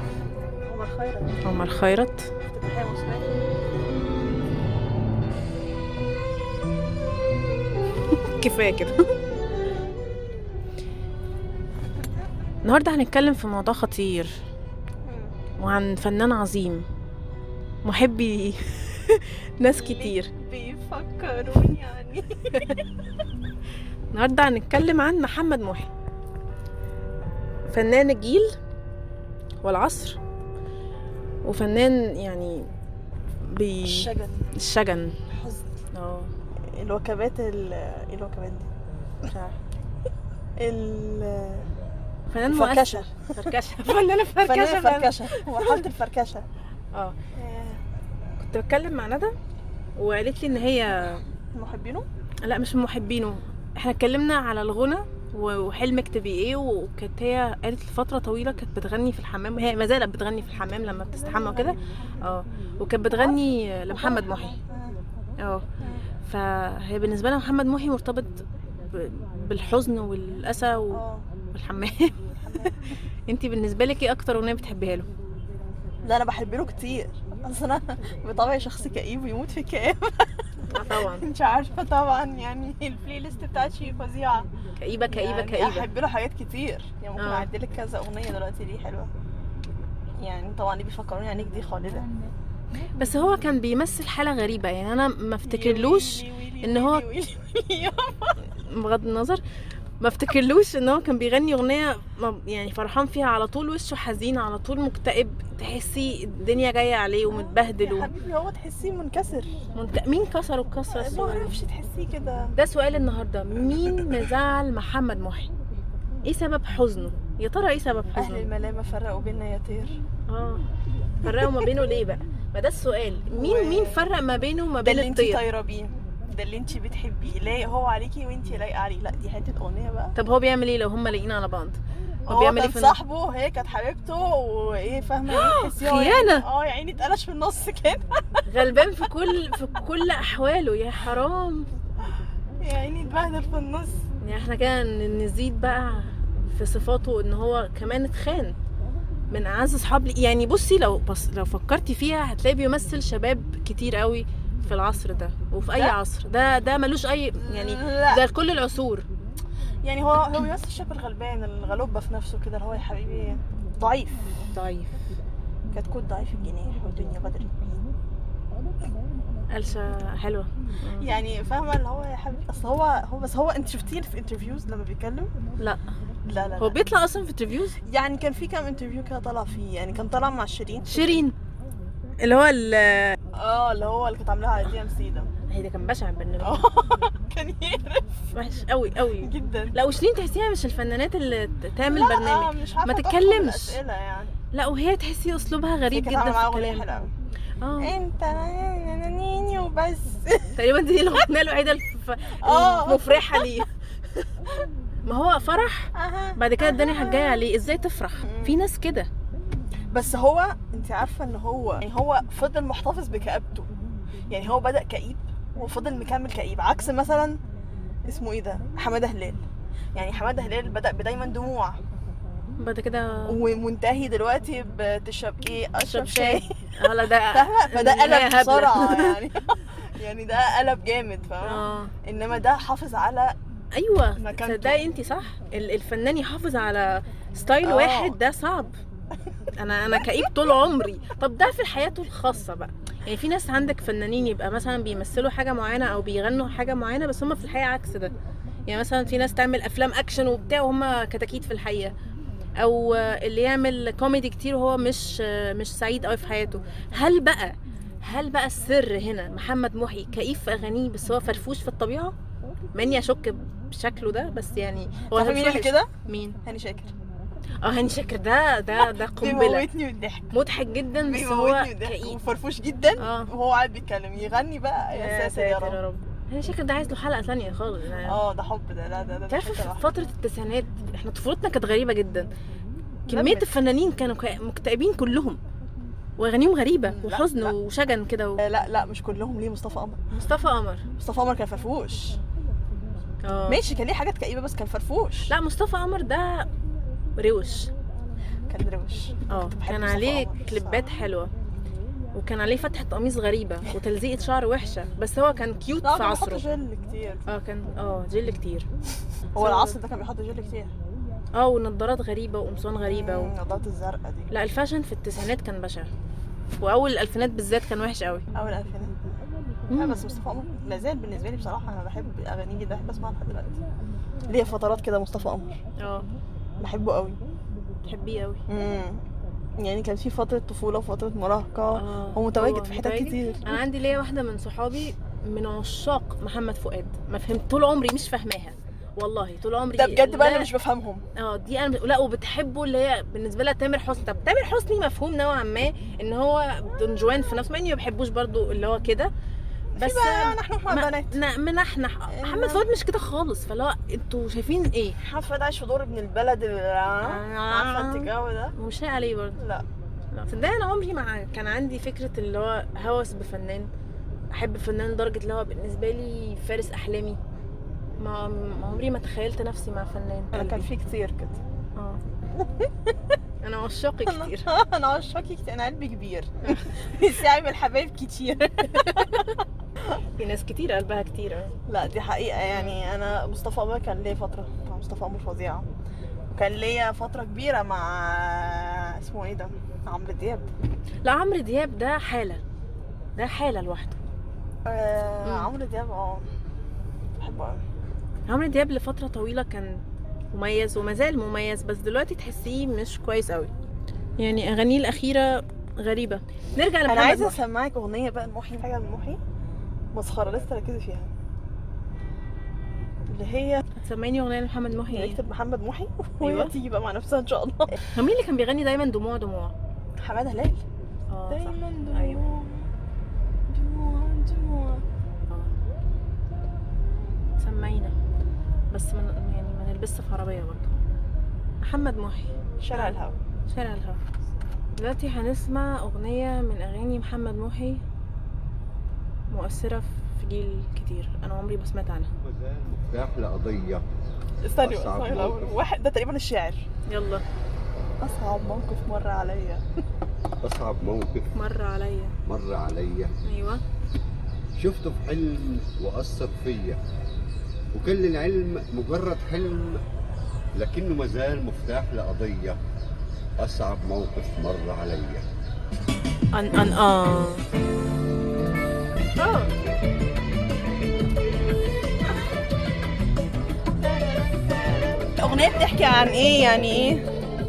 عمر خيرت عمر خيرت افتتاحية موسمية كفاية كده النهاردة هنتكلم في موضوع خطير وعن فنان عظيم محبي ناس كتير بيفكروني يعني النهاردة هنتكلم عن محمد محي فنان الجيل والعصر وفنان يعني بي... الشجن الشجن حزن اه الوكبات ال ايه الوكبات دي؟ مش عارفة. ال فنان مؤثر الفركشة فركشة فنانة فركشة فنانة فعلاً. فركشة مرحلة الفركشة اه كنت بتكلم مع ندى وقالت لي ان هي محبينه لا مش من محبينه احنا اتكلمنا على الغنى و- وحلمك تبقي ايه وكانت هي قالت لفتره طويله كانت بتغني في الحمام هي ما زالت بتغني في الحمام لما بتستحمى وكده اه وكانت بتغني لمحمد محي اه فهي بالنسبه لها محمد محي مرتبط ب- بالحزن والاسى و- اه والحمام انت بالنسبه لك ايه اكتر اغنيه بتحبيها له لا انا بحب له كتير اصل انا بطبعي شخص كئيب ويموت في الكآب طبعا انت عارفه طبعا يعني البلاي ليست بتاعتي فظيعه كئيبه كئيبه يعني كئيبه احب له حاجات كتير يعني ممكن اه. اعدلك كذا اغنيه دلوقتي ليه حلوه يعني طبعا اللي بيفكروني عينيك دي خالده بس هو كان بيمثل حاله غريبه يعني انا ما افتكرلوش ويلي ويلي ان هو- ويلي ويلي. بغض النظر ما افتكرلوش ان هو كان بيغني اغنيه ما- يعني فرحان فيها على طول وشه حزين على طول مكتئب تحسي الدنيا جايه عليه ومتبهدل يا حبيبي هو تحسيه منكسر ومنت... مين كسره الكسره ما الصغيرة دي؟ اعرفش تحسيه كده ده سؤال النهارده مين مزعل محمد محي ايه سبب حزنه يا ترى ايه سبب اهل حزنه الملامه فرقوا بينا يا طير اه فرقوا ما بينه ليه بقى ما ده السؤال مين و- مين فرق ما بينه وما ده بين اللي انت الطير طايره بيه ده اللي انت بتحبيه لايق هو عليكي وانت لايقه عليه لا دي حته اغنيه بقى طب هو بيعمل ايه لو هما لاقيين على بعض هو هو بيعمل ايه كان في النص؟ آه، صاحبه وهي كانت حبيبته وايه فاهمه ايه تحسيه هو خيانة. يعني- اه يا عيني اتقلش في النص كده غلبان في كل في كل احواله يا حرام يا عيني اتبهدل في النص يعني احنا كده ن- نزيد بقى في صفاته ان هو كمان اتخان من اعز اصحاب لي يعني بصي لو بص لو فكرتي فيها هتلاقيه بيمثل شباب كتير قوي في العصر ده وفي اي ده؟ عصر ده ده ملوش اي يعني لا ده كل العصور يعني هو هو بس الشاب الغلبان الغلوبه في نفسه كده اللي هو يا حبيبي ضعيف طيب. ضعيف كتكوت ضعيف الجنيه والدنيا بدر قلشة حلوة يعني فاهمه اللي هو يا حبيبي اصل هو هو بس هو انت شفتيه في انترفيوز لما بيتكلم لا لا لا, هو لا. بيطلع اصلا في انترفيوز يعني كان في كام انترفيو كده طلع فيه يعني كان طالع مع شيرين شيرين اللي هو ال اه اللي هو اللي كانت عاملاها على دي ام سي ده هي ده كان بشع البرنامج اه كان يقرف وحش قوي قوي جدا لا وشيرين تحسيها مش الفنانات اللي ت- تعمل لا، برنامج آه، مش عارفة ما تدخل تتكلمش. الأسئلة يعني لا وهي تحسي اسلوبها غريب كانت جدا عاملة معاه في أغنية الكلام حلوة اه أنت نانيني وبس تقريبا دي الاغنيه الوحيده الف- آه. المفرحه ليه ما هو فرح أها. بعد كده الدنيا هتجاية عليه ازاي تفرح مم. في ناس كده بس هو أنت عارفة إن هو يعني هو فضل محتفظ بكآبته يعني هو بدأ كئيب وفضل مكمل كئيب عكس مثلا اسمه إيه ده حمادة هلال يعني حمادة هلال بدأ بدايما دموع بعد كده ومنتهي دلوقتي بتشرب ايه اشرب اشرب شاي شاي ولا ده فاهمه فده إن هي قلب هبلة. بسرعه يعني يعني ده قلب جامد فاهمه اه انما ده حافظ على ايوه مكانته. تصدقي انت صح ال- الفنان يحافظ على ستايل آه. واحد ده صعب انا انا كئيب طول عمري طب ده في حياته الخاصه بقى يعني في ناس عندك فنانين يبقى مثلا بيمثلوا حاجه معينه او بيغنوا حاجه معينه بس هم في الحقيقه عكس ده يعني مثلا في ناس تعمل افلام اكشن وبتاع وهم كتاكيت في الحقيقه او اللي يعمل كوميدي كتير وهو مش مش سعيد قوي في حياته هل بقى هل بقى السر هنا محمد محي كئيب في اغانيه بس هو فرفوش في الطبيعه ماني اشك بشكله ده بس يعني هو تعرفي مين فرفوش. اللي كده مين هاني شاكر اه هاني شاكر ده ده ده قنبله بيموتني بالضحك مضحك جدا بس هو بيموتني بالضحك كئيب وفرفوش جدا اه وهو قاعد بيتكلم يغني بقى يا ساتر يا رب هاني شاكر ده عايز له حلقه ثانيه خالص يعني اه ده حب ده لا ده ده, ده تعرفوا حتة في لوحدها. فترة التسعينات احنا طفولتنا كانت غريبة جدا كمية لمت. الفنانين كانوا كا- مكتئبين كلهم واغانيهم غريبة لا، وحزن لا. وشجن كده و- آه، لا لا مش كلهم ليه مصطفى قمر مصطفى قمر مصطفى قمر كان فرفوش اه ماشي كان ليه حاجات كئيبه بس كان فرفوش لا مصطفى قمر ده روش كان درويش اه بحب كان مصطفى عليه قمر. كليبات حلوه وكان عليه فتحه قميص غريبه وتلزيقه شعر وحشه بس هو كان كيوت لا في كان بيحط عصره جل كتير اه كان اه جل كتير هو العصر ده كان بيحط جل كتير اه ونضارات غريبه وقمصان غريبه و... مم، النضارات الزرقاء دي لا الفاشن في التسعينات كان بشع واول الالفينات بالذات كان وحش قوي اول الفينات لا مم. بس مصطفى قمر ما زال بالنسبه لي بصراحه انا بحب اغانيه جدا بحب اسمعها لحد دلوقتي ليا فترات كده مصطفى قمر اه بحبه قوي بتحبيه قوي امم يعني كان في فتره طفوله وفتره مراهقه اه هو متواجد في حتت متواجد. كتير انا عندي ليا واحده من صحابي من عشاق محمد فؤاد ما فهمت طول عمري مش فاهماها والله طول عمري ده بجد بقى لا- انا مش بفهمهم اه دي انا لا وبتحبه اللي هي بالنسبه لها تامر حسني طب تامر حسني مفهوم نوعا ما ان هو دونجوان في نفسه مع اني ما بحبوش برضو اللي هو كده بس بقى نحن احنا ما- بنات ن- منحنح محمد فؤاد مش كده خالص فاللي هو انتوا شايفين آه، ايه؟ محمد فؤاد عايش في دور ابن البلد اللي عارفه انت الجو ده ومش لايق عليه برضه لا لا صدقني انا عمري ما كان عندي فكره اللي هو هوس بفنان احب فنان لدرجه اللي هو بالنسبه لي فارس احلامي ما ما عمري ما تخيلت نفسي مع فنان انا كان قلبي. في كتير كده اه انا عشاقي كتير انا عشاقي كتير انا قلبي كبير نفسي اعمل حبايب كتير في ناس كتير قلبها كتير اه لا دي حقيقة يعني أنا مصطفى قمر كان ليا فترة مع مصطفى قمر فظيعة وكان ليا فترة كبيرة مع اسمه ايه ده؟ عمرو دياب لا عمرو دياب ده حاله ده حاله لوحده آه مم. عمرو دياب اه بحبه قوي عمرو دياب لفتره طويله كان مميز وما زال مميز بس دلوقتي تحسيه مش كويس قوي يعني اغانيه الاخيره غريبه نرجع أنا عايزة لمحمد أسمعك أغنية بقى لمحي حاجة لمحي مسخرة لسه ركزي فيها اللي هي سمعني اغنيه لمحمد محي اللي ايه يكتب محمد محي أيوة. وهي تيجي بقى مع نفسها إن شاء الله هو مين اللي كان بيغني دايما دموع دموع حمادة هلال اه صح دايما أيوة. دموع دموع دموع آه. سمعينا بس من يعني ما نلبسها في عربيه برضه محمد محي شارع الهوا شارع الهوا دلوقتي هنسمع أغنية من أغاني محمد محي مؤثرة في- في جيل كتير أنا عمري ما سمعت عنها مفتاح لقضية استني أصعب استني الأول موقف. واحد ده تقريبا الشاعر يلا أصعب موقف مر عليا أصعب موقف مر عليا مر عليا أيوة شفته في حلم وأثر فيا وكل العلم مجرد حلم لكنه مازال مفتاح لقضية أصعب موقف مر عليا أن أن آه آه. الأغنية بتحكي عن إيه يعني إيه